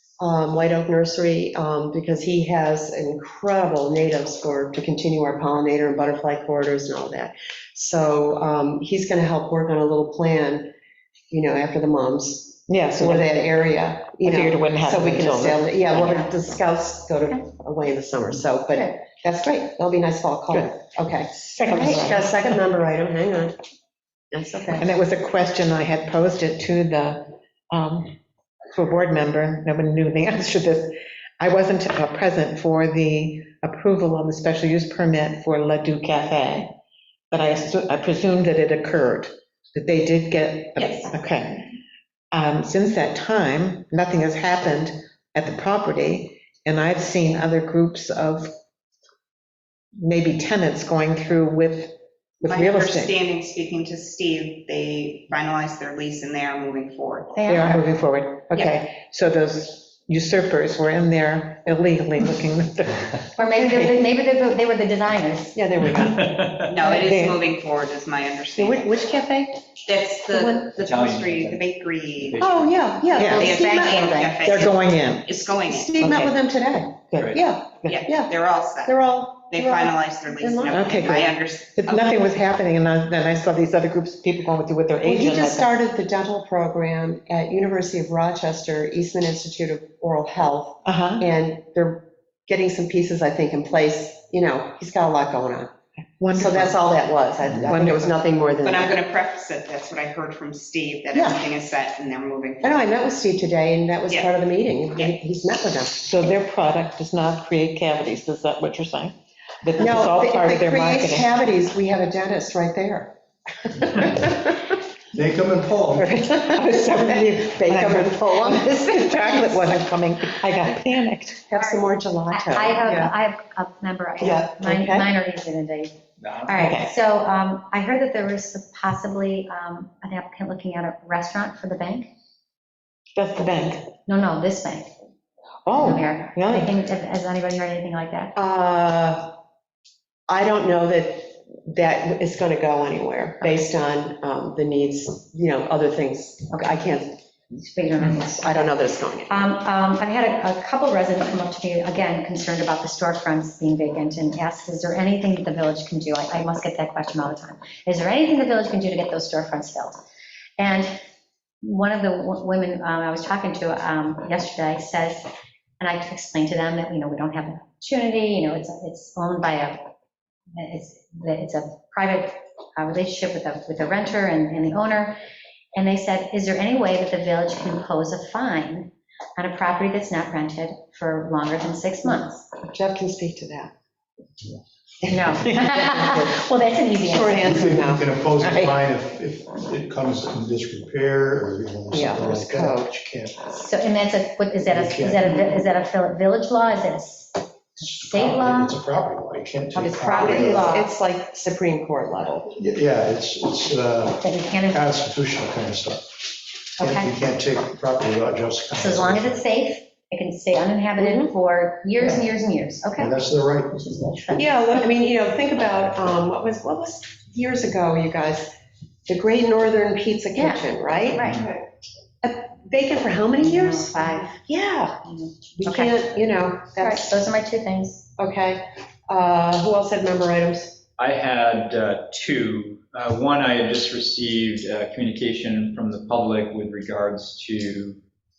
um, White Oak Nursery, um, because he has incredible natives for, to continue our pollinator and butterfly corridors and all that. So um, he's going to help work on a little plan, you know, after the moms, Yeah, so for I that area, you know. figured it wouldn't So happen we can until the. establish, yeah, we're, gonna- the scouts go to, away in the summer, so, but Good. that's great, that'll be a nice fall Good. call, okay. All second right, round. got a second member item, hang on. That's okay. And that was a question I had posed it to the, um, to a board member, nobody knew the answer to this. I wasn't uh, present for the approval of the special use permit for La Du Cafe, but I assu- I presume that it occurred, that they did get. Yes. Okay. Um, Since that time, nothing has happened at the property, and I've seen other groups of maybe tenants going through with, with My real estate. understanding, speaking to Steve, they finalized their lease and they are moving forward. They They are. are moving forward, okay. So those usurpers were in there illegally looking. Or maybe, they're- maybe they're the- they were the designers. Yeah, there we go. No, it They- is moving forward, is my Yeah, understanding. whi- Which cafe? That's The the, one- the Italian. pastry, the bakery. Oh, yeah, yeah. Yeah. well, The Steve met- Italian cafe. They're going in. It's going in. Steve met Okay. with them today, Good. yeah, Yeah, yeah. they're all set. they're all, They they're all- finalized their lease and they're Okay, everything. good. I If understand. nothing was happening, and I- then I saw these other groups of people going through with their Well, agent. you I just thought, started the dental program at University of Rochester, Eastman Institute of Oral Health, Uh-huh, and they're getting some pieces, I think, in place. You know, he's got a lot going on. So wonderful. that's all that was. I I think there was nothing more than But I'm that. going to preface it, that's what I heard from Steve, that Yeah. everything is set and they're moving. I know, I forward. met with Steve today, and that was Yeah. part of the meeting. Yeah. He- He's met with them. So their product does not create cavities, is that what you're saying? That this is No, all if part of they their create marketing? cavities, we have a dentist right there. They come and pull. Bake them and pull them. Chocolate wasn't coming, I got panicked. Have some more I gelato. I Yeah. have, I have a member, I Yeah, have, mine okay. mine are easy today. Nah. All Okay. right, so um, I heard that there was possibly um, an applicant looking at a restaurant for the bank. That's the bank. No, no, this bank in Oh, America. yeah. Anything- Has anybody heard anything like that? Uh, I don't know that that is going to go anywhere based on um, the needs, you know, other things. I can't, Just figure it out. I don't know that it's going. Um, um, I've had a a couple residents come up to me, again, concerned about the storefronts being vacant, and asked, is there anything that the village can do? I I must get that question all the time. Is there anything the village can do to get those storefronts filled? And one of the wo- women um, I was talking to um, yesterday says, and I explained to them that, you know, we don't have an opportunity, you know, it's it's owned by a, it's it's a private uh, relationship with a with a renter and and the owner. And they said, is there any way that the village can impose a fine on a property that's not rented for longer than six months? Jeff can speak to that. No. Well, that's an easy Short answer. You answer can you now. can oppose the Right. fine if, if it comes in disrepair or you know, Yeah, something there's like that, code. but you can't. So, and that's a, what, is that a, is that a, is that a vill- village law? Is that a s- It's a State property- law? It's a property law, you can't take. It's Property property law. is- It's like Supreme Court level. Yeah, it's, it's uh, that you can't, constitutional kind of stuff. You can't- okay? You can't take property law just. So as long as it's safe, it can stay uninhabited for years and years and years, okay? And that's the right, Which is what- Yeah, look, I mean, you know, think about, um, what was, what was years ago, you guys? The Great Northern Pizza Yeah. Kitchen, right? Right. Vacant for how many years? Five. Yeah, we Okay. can't, you know, All right, that's, those are my two things. okay. Uh, Who else had member items? I had uh, two. Uh, One, I had just received uh, communication from the public with regards to